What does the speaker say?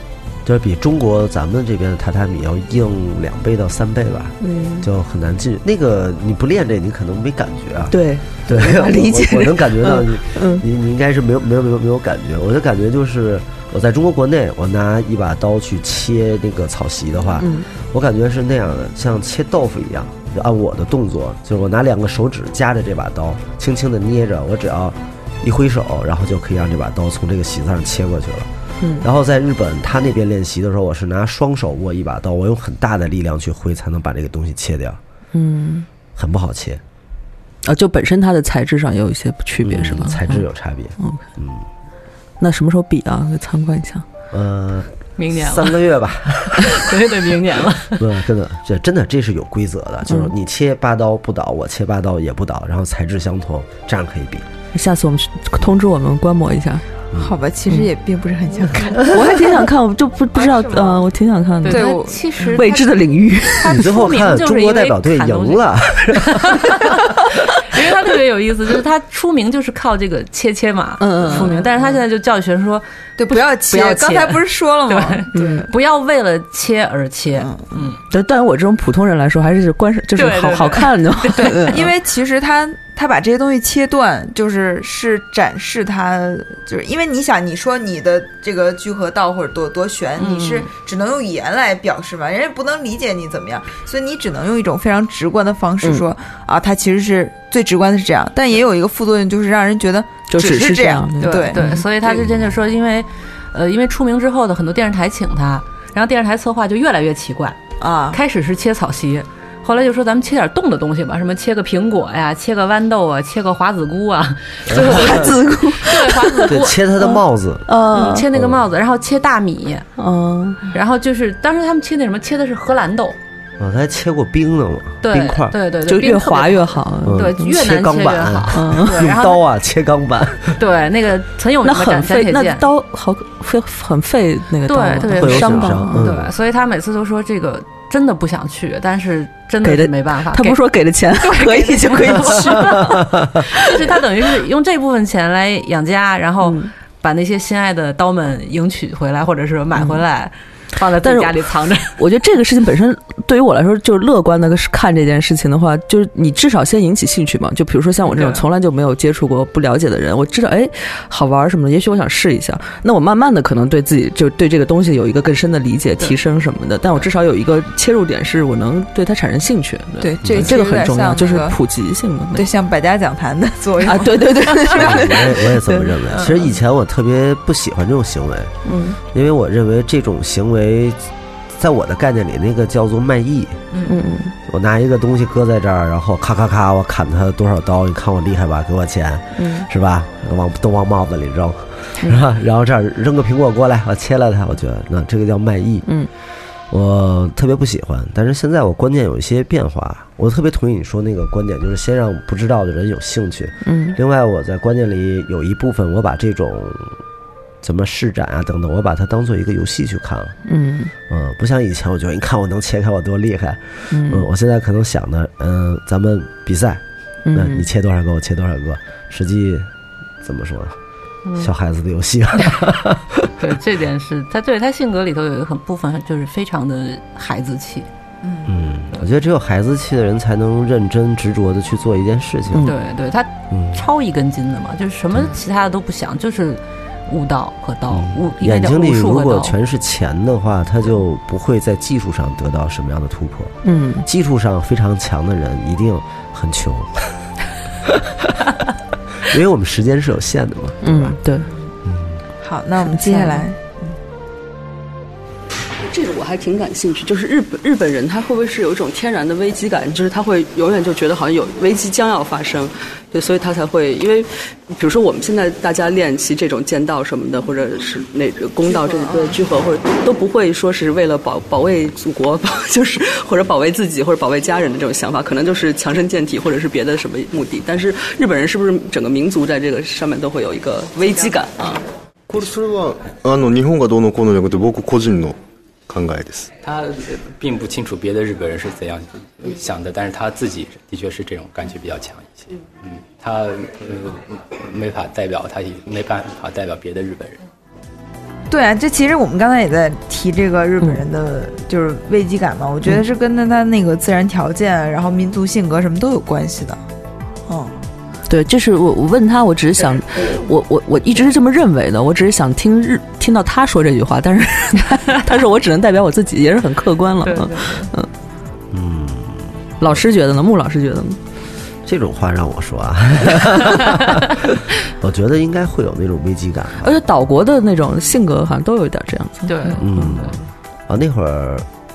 就是比中国咱们这边的榻榻米要硬两倍到三倍吧，嗯就很难进。那个你不练这，你可能没感觉啊。对对没，法我理解我我能感觉到你，嗯你你应该是没有没有没有没有感觉。我的感觉就是，我在中国国内，我拿一把刀去切那个草席的话，嗯我感觉是那样的，像切豆腐一样。就按我的动作，就是我拿两个手指夹着这把刀，轻轻的捏着，我只要一挥手，然后就可以让这把刀从这个席子上切过去了。嗯然后在日本，他那边练习的时候，我是拿双手握一把刀，我用很大的力量去挥，才能把这个东西切掉，嗯，很不好切，啊，就本身它的材质上也有一些区别，是吧？嗯材质有差别。 OK 嗯，那什么时候比啊？给参观一下。呃，明年了三个月吧， 对对，明年了。不，真的，这真的这是有规则的，嗯就是你切八刀不倒，我切八刀也不倒，然后材质相同，这样可以比。下次我们去通知我们观摩一下。好吧，其嗯实也并不是很想看。我还挺想看，我就不不 知道，呃，我挺想看的。对我其实未他知的领域。你最后看中国代表队赢 了，因为他特别有意思，就是他出名就是靠这个切切嘛，嗯嗯出名。但是他现在就教育学生说，对，不要切，不要切刚才不是说了吗？嗯，不要为了切而切，嗯，但但我这种普通人来说，还是观赏，就是对对好对好看的。 嗯对因为其实他他把这些东西切断，就是是展示他，就是因为你想，你说你的这个聚合道或者多多悬，嗯你是只能用语言来表示嘛，人家不能理解你怎么样，所以你只能用一种非常直观的方嗯式说、啊，它其实是最直观的是这样，但也有一个副作用，就是让人觉得就只只是这样这样，对对，嗯所以他之前就说，因为，呃，因为出名之后的很多电视台请他，然后电视台策划就越来越奇怪，啊，开始是切草席。后来就说咱们切点动的东西吧，什么切个苹果呀，切个豌豆啊，切个华子菇啊，嗯最后华子菇，对华子对，菇，切他的帽子，嗯呃，切那个帽子，然后切大米，嗯，然后就是当时他们切那什么，切的是荷兰豆，我哦还切过冰呢嘛，对冰块儿，对对对，就冰越特别滑越好。嗯对越切难钢切越板好，嗯，对，用然后刀啊切钢板，对那个很有那名的很斩费，铁那剑，刀好费，很费那个刀啊，对特别会有伤损吧伤。嗯，嗯对，所以他每次都说这个真的不想去，但是真给的的是没办法，他不给 是说给了钱 可以就可以去，就是他等于是用这部分钱来养家，然后嗯把那些心爱的刀们迎娶回来，或者是买回来，放在自嗯但是己家里藏着。 我觉得这个事情本身对于我来说，就是乐观的看这件事情的话，就是你至少先引起兴趣嘛。就比如说像我这种对从来就没有接触过、不了解的人，我知道哎好玩儿什么的，也许我想试一下。那我慢慢的可能对自己就对这个东西有一个更深的理解、提升什么的。但我至少有一个切入点，是我能对它产生兴趣。对这个这个嗯这其实有很点重要，像就是那个普及性的对，像百家讲坛的作用啊，对对对，我也我也这么认为。其实以前我特别不喜欢这种行为，嗯因为我认为这种行为，在我的概念里，那个叫做卖艺。嗯我拿一个东西搁在这儿，然后咔咔咔，我砍它多少刀？你看我厉害吧？给我钱，嗯是吧？往都往帽子里扔， 是吧？然后这儿扔个苹果过来，我切了它。我觉得那这个叫卖艺，嗯，我特别不喜欢。但是现在我观念有一些变化，我特别同意你说那个观点，就是先让不知道的人有兴趣。嗯另外，我在观念里有一部分，我把这种怎么施展啊等等，我把它当做一个游戏去看了。嗯嗯，不像以前，我觉得你看我能切开我多厉害。嗯，嗯我现在可能想的，嗯、咱们比赛，那你嗯，切多少个，我切多少个，实际怎么说呢？小孩子的游啊戏，嗯 对，这点是他对他性格里头有一个很部分就是非常的孩子气。嗯，我觉得只有孩子气的人才能认真执着的去做一件事情。嗯对对，他嗯，超一根筋的嘛，就是什么其他的都不想，就是悟道和道，嗯悟应该眼叫睛里悟如术和果道。全是钱的话，他就不会在技术上得到什么样的突破。嗯技术上非常强的人一定很穷， 因为我们时间是有限的嘛。嗯，对。 好，那我们接下来，这个我还挺感兴趣，就是日本日本人他会不会是有一种天然的危机感，就是他会永远就觉得好像有危机将要发生，对，所以他才会因为，比如说我们现在大家练习这种剑道什么的，或者是那个弓道这个聚合，或者都不会说是为了保保卫祖国， 保就是或者保卫自己或者保卫家人的这种想法，可能就是强身健体或者是别的什么目的。但是日本人是不是整个民族在这个上面都会有一个危机感啊？これそれはあの日本がどうのこうのじゃなくて僕個人の考えです。他呃并不清楚别的日本人是怎样想的，但是他自己的确是这种感觉比较强一些。嗯，他呃没法代表他，没办法代表别的日本人。对啊，这其实我们刚才也在提这个日本人的就是危机感嘛，我觉得是跟着他那个自然条件，啊然后民族性格什么都有关系的。嗯，对，这是我我问他，我只是想，我我我一直是这么认为的，我只是想听日听到他说这句话，但是他说我只能代表我自己，也是很客观了。嗯嗯，老师觉得呢？穆老师觉得呢？这种话让我说 啊，我觉得应该会有那种危机感吧。而且岛国的那种性格好像都有一点这样子。对，嗯，啊，那会儿